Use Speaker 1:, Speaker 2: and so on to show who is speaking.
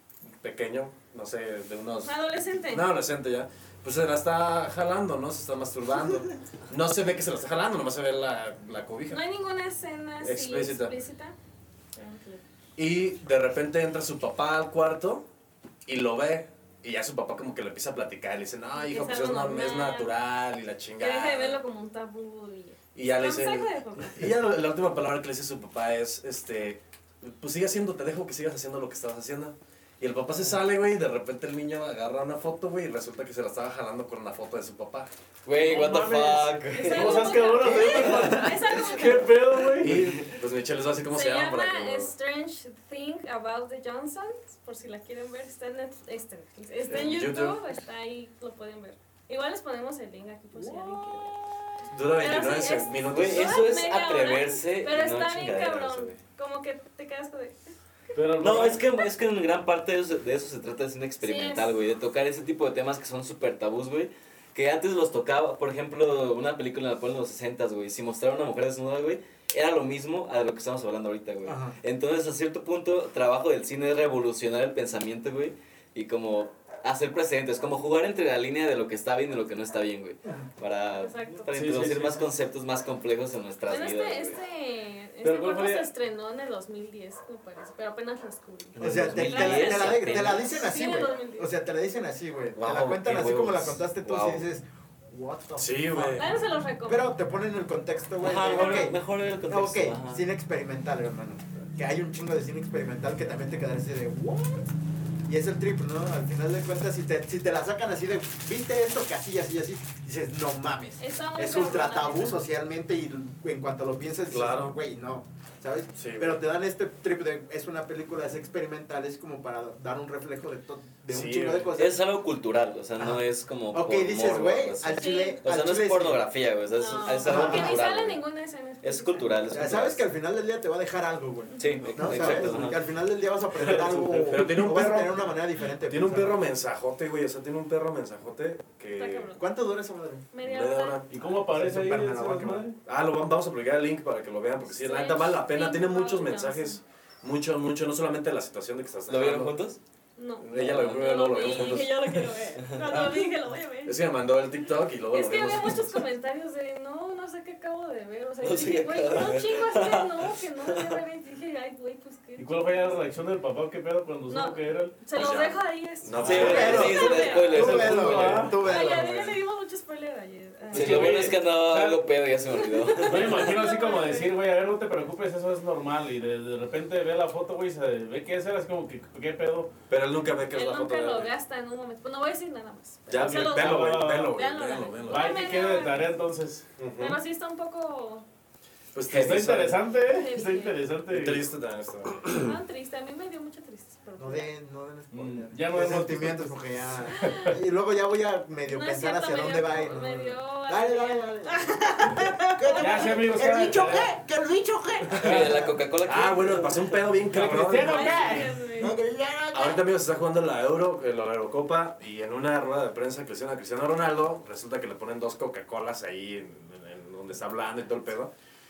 Speaker 1: pequeño, no sé, de unos...
Speaker 2: Adolescente.
Speaker 1: Un adolescente ya. Pues se la está jalando, ¿no? Se está masturbando. No se ve que se la está jalando, nomás se ve la, la cobija.
Speaker 2: No hay ninguna escena así
Speaker 1: Explícita.
Speaker 2: explícita.
Speaker 1: Y de repente entra su papá al cuarto y lo ve. Y ya su papá como que le empieza a platicar. Le dice, no, hijo,
Speaker 2: Es
Speaker 1: pues
Speaker 2: algo
Speaker 1: es, norm- es
Speaker 2: normal.
Speaker 1: natural y la
Speaker 2: Que deje de verlo
Speaker 1: chingada.
Speaker 2: como un tabú. Y ya.
Speaker 1: Y ya le dice...
Speaker 2: Consejo de papá.
Speaker 1: Y ya lo- la última palabra que le dice su papá es, este, pues sigue haciendo, te dejo que sigas haciendo lo que estabas haciendo. Y el papá se sale, güey, y de repente el niño agarra una foto, güey, y resulta que se la estaba jalando con la foto de su papá.
Speaker 3: Güey,
Speaker 4: No
Speaker 3: what the
Speaker 4: mames.
Speaker 3: fuck, güey.
Speaker 2: Es algo
Speaker 5: ¿Cómo sabes
Speaker 2: muy
Speaker 5: que ahora
Speaker 2: tabú.
Speaker 5: se
Speaker 2: Es algo muy
Speaker 5: ¿Qué
Speaker 2: tabú.
Speaker 5: pedo, güey?
Speaker 1: Y pues Michelle les va a decir cómo se,
Speaker 2: se
Speaker 1: llama
Speaker 2: llama
Speaker 1: para que... lo-
Speaker 2: Strange Thing About the Johnsons, por si la quieren ver, está en, Netf- está en Netflix, está en
Speaker 1: En
Speaker 2: YouTube,
Speaker 1: YouTube.
Speaker 2: está ahí, lo pueden ver. Igual les ponemos el link aquí por si alguien quiere ver.
Speaker 1: Dura
Speaker 2: Pero
Speaker 1: 29
Speaker 2: sí, es-
Speaker 1: minutos.
Speaker 3: Güey, eso
Speaker 2: Toda
Speaker 3: es
Speaker 2: media hora,
Speaker 3: atreverse. y
Speaker 2: Pero
Speaker 3: no
Speaker 2: está bien
Speaker 3: chingaderas,
Speaker 2: cabrón,
Speaker 3: güey.
Speaker 2: como que te quedas con de...
Speaker 5: Pero
Speaker 3: No, es que, es que en gran parte de eso, de eso se trata de cine
Speaker 2: Sí,
Speaker 3: experimental,
Speaker 2: es-
Speaker 3: güey. De tocar ese tipo de temas que son súper tabús, güey. Que antes los tocaba, por ejemplo, una película en la cual en los 60, güey, si mostraba a una mujer desnuda, güey, era lo mismo a lo que estamos hablando ahorita, güey.
Speaker 4: Ajá.
Speaker 3: Entonces, a cierto punto, trabajo del cine es revolucionar el pensamiento, güey. Y como hacer precedentes, como jugar entre la línea de lo que está bien y lo que no está bien, güey. Para,
Speaker 2: Exacto.
Speaker 3: para
Speaker 5: Sí, sí,
Speaker 3: introducir
Speaker 5: sí.
Speaker 3: más conceptos más complejos en nuestras
Speaker 2: Bueno,
Speaker 3: vidas,
Speaker 2: este,
Speaker 3: güey.
Speaker 2: este, este
Speaker 5: Pero ¿cuál
Speaker 2: corto
Speaker 5: fue?
Speaker 2: se estrenó en el 2010, me parece, pero apenas lo descubrí.
Speaker 4: O sea, te, te la, te la- te la dicen así,
Speaker 2: Sí,
Speaker 4: güey.
Speaker 2: realmente.
Speaker 4: O sea, te la dicen así, güey. te la
Speaker 3: Wow,
Speaker 4: cuentan
Speaker 3: qué
Speaker 4: así como la
Speaker 3: huevos.
Speaker 4: contaste tú
Speaker 3: Wow.
Speaker 4: y dices, what the
Speaker 1: Sí,
Speaker 4: fuck?"
Speaker 1: güey.
Speaker 2: Claro, se los recomiendo.
Speaker 4: Pero te ponen el contexto, güey.
Speaker 3: Ajá,
Speaker 4: de,
Speaker 3: mejor,
Speaker 4: "Ok,
Speaker 3: mejor el
Speaker 4: No,
Speaker 3: contexto.
Speaker 4: ok,
Speaker 3: ajá.
Speaker 4: cine experimental, hermano. Que hay un chingo de cine experimental que también te quedas así de ¿what? Y es el trip, ¿no? Al final de cuentas, si te, si te la sacan así de ¿viste esto? Que así, así, así, dices, no mames.
Speaker 2: Está muy
Speaker 4: Es ultra
Speaker 2: cabrón,
Speaker 4: tabú socialmente y en cuanto lo piensas, dices,
Speaker 1: Claro.
Speaker 4: güey, no. ¿Sabes?
Speaker 1: Sí, güey.
Speaker 4: Pero te dan este trip de es una película, es experimental, es como para dar un reflejo de, to- de
Speaker 1: Sí,
Speaker 4: un chingo de
Speaker 1: güey.
Speaker 4: cosas.
Speaker 3: Es algo cultural, o sea, no
Speaker 4: Ajá.
Speaker 3: es como.
Speaker 4: ok,
Speaker 3: por
Speaker 4: dices,
Speaker 3: morbo,
Speaker 4: güey,
Speaker 3: o sea,
Speaker 4: al
Speaker 2: Sí.
Speaker 4: chile.
Speaker 3: o
Speaker 4: al
Speaker 3: sea, no es
Speaker 4: chile sí.
Speaker 3: pornografía, güey, o sea, es,
Speaker 2: No,
Speaker 3: es algo
Speaker 4: Ajá.
Speaker 2: porque ni
Speaker 3: cultural.
Speaker 2: sale
Speaker 3: güey.
Speaker 2: ninguna escena.
Speaker 3: Es
Speaker 2: explícita.
Speaker 3: cultural,
Speaker 4: O
Speaker 3: es
Speaker 4: sea,
Speaker 3: cultural.
Speaker 4: sabes que al final del día te va a dejar algo, güey.
Speaker 3: Sí,
Speaker 4: ¿No? ¿Sabes?
Speaker 3: exacto. ajá.
Speaker 4: Que al final del día vas a aprender algo.
Speaker 1: Pero tiene un
Speaker 4: o vas
Speaker 1: perro-
Speaker 4: a tener una manera diferente. pues, de
Speaker 1: Tiene un
Speaker 4: pensar.
Speaker 1: perro mensajote, güey. O sea, tiene un perro mensajote
Speaker 2: Está
Speaker 1: que...
Speaker 2: cabrón.
Speaker 4: ¿Cuánto dura esa madre?
Speaker 2: Media
Speaker 1: le da
Speaker 2: hora.
Speaker 1: una-
Speaker 5: ¿Y cómo aparece ahí
Speaker 4: Superman,
Speaker 5: esa
Speaker 4: la va a quemar.
Speaker 5: madre?
Speaker 1: Ah, lo vam- vamos a publicar el link para que lo vean, porque sí, la neta vale la pena. Tiene muchos mensajes. Mucho, mucho. No solamente la situación de que estás
Speaker 3: ¿Lo vieron
Speaker 1: dejando.
Speaker 3: juntos?
Speaker 2: No.
Speaker 1: Ella lo vio,
Speaker 2: Yo
Speaker 1: luego
Speaker 2: lo
Speaker 1: lo vimos
Speaker 2: vi,
Speaker 1: juntos.
Speaker 2: dije, yo lo quiero ver. Cuando lo vi, dije, lo voy a ver.
Speaker 1: Es que me mandó el TikTok y luego
Speaker 2: Es
Speaker 1: lo
Speaker 2: que
Speaker 1: vimos
Speaker 2: había
Speaker 1: juntos.
Speaker 2: muchos comentarios de no, no sé qué acabo de ver. O sea,
Speaker 3: No
Speaker 2: yo
Speaker 3: sé
Speaker 2: dije,
Speaker 3: qué
Speaker 2: güey,
Speaker 3: acabo de
Speaker 2: no
Speaker 3: ver.
Speaker 2: chicos, que no, que no, que no, y Dije, ay, güey, pues
Speaker 5: ¿Y
Speaker 2: qué.
Speaker 5: cuál fue la reacción del papá? ¿Qué pedo cuando supo
Speaker 2: No.
Speaker 5: que era el.?
Speaker 2: Se los
Speaker 1: Ya.
Speaker 2: dejo ahí. Es...
Speaker 1: No,
Speaker 3: Sí,
Speaker 1: Tú
Speaker 3: güey,
Speaker 1: velo.
Speaker 3: sí, es un spoiler, es
Speaker 4: Tú
Speaker 3: un
Speaker 4: velo,
Speaker 3: spoiler.
Speaker 4: güey, tú
Speaker 2: Ay, ya
Speaker 4: velo.
Speaker 2: ya le
Speaker 4: güey.
Speaker 2: dimos mucho spoiler ayer. Ay.
Speaker 3: Sí, lo Ah. bueno es que andaba
Speaker 5: Ajá.
Speaker 3: algo pedo, ya se me olvidó.
Speaker 5: No me imagino así como decir, güey, a ver, no te preocupes, eso es normal. Y de, de repente ve la foto, güey, y se ve que esa era, es como que, ¿qué pedo?
Speaker 1: Pero él nunca ve que es
Speaker 2: Él
Speaker 1: la foto
Speaker 2: nunca
Speaker 1: de
Speaker 2: lo
Speaker 1: él.
Speaker 2: gasta en un momento. Pues no voy a decir nada más.
Speaker 1: Ya,
Speaker 2: pero se los
Speaker 1: velo,
Speaker 2: dejo.
Speaker 1: güey,
Speaker 5: va, va,
Speaker 1: velo, güey,
Speaker 2: Véanlo,
Speaker 1: velo, velo.
Speaker 2: véanlo.
Speaker 5: Ay, que quede de tarea entonces.
Speaker 2: Pero
Speaker 1: Ujú.
Speaker 2: sí está un poco
Speaker 1: Pues te
Speaker 5: Está interesante, ¿eh?
Speaker 2: Sí,
Speaker 5: Está
Speaker 2: sí.
Speaker 5: interesante.
Speaker 1: Y triste también está.
Speaker 2: tan ah, triste. A mí me dio mucha tristeza. pero- pues
Speaker 4: No den, no den spoiler.
Speaker 5: Mm, ya no
Speaker 4: De
Speaker 5: hemos-
Speaker 4: sentimientos porque ya. Y luego ya voy a medio
Speaker 2: No es cierto,
Speaker 4: pensar hacia
Speaker 2: me
Speaker 4: dónde
Speaker 2: dio-
Speaker 4: va. y no-
Speaker 2: me dio-
Speaker 4: Dale, dale, dale. ¿Qué te
Speaker 5: Ya, sí, amigos,
Speaker 4: ¿Que el
Speaker 5: cada
Speaker 4: bicho
Speaker 5: tarea.
Speaker 4: qué? ¿Que el bicho qué?
Speaker 3: Mira, la Coca-Cola.
Speaker 1: Ah, bueno, pasé Ah, un pedo bien cabrón.
Speaker 5: Cristiano,
Speaker 2: Ay, sí, güey.
Speaker 4: No, que ya,
Speaker 1: Ahorita, amigos, está jugando la Euro, eh, la Eurocopa, y en una rueda de prensa que le hicieron a Cristiano Ronaldo, resulta que le ponen dos Coca-Colas ahí en, en- en donde está hablando y todo el pedo.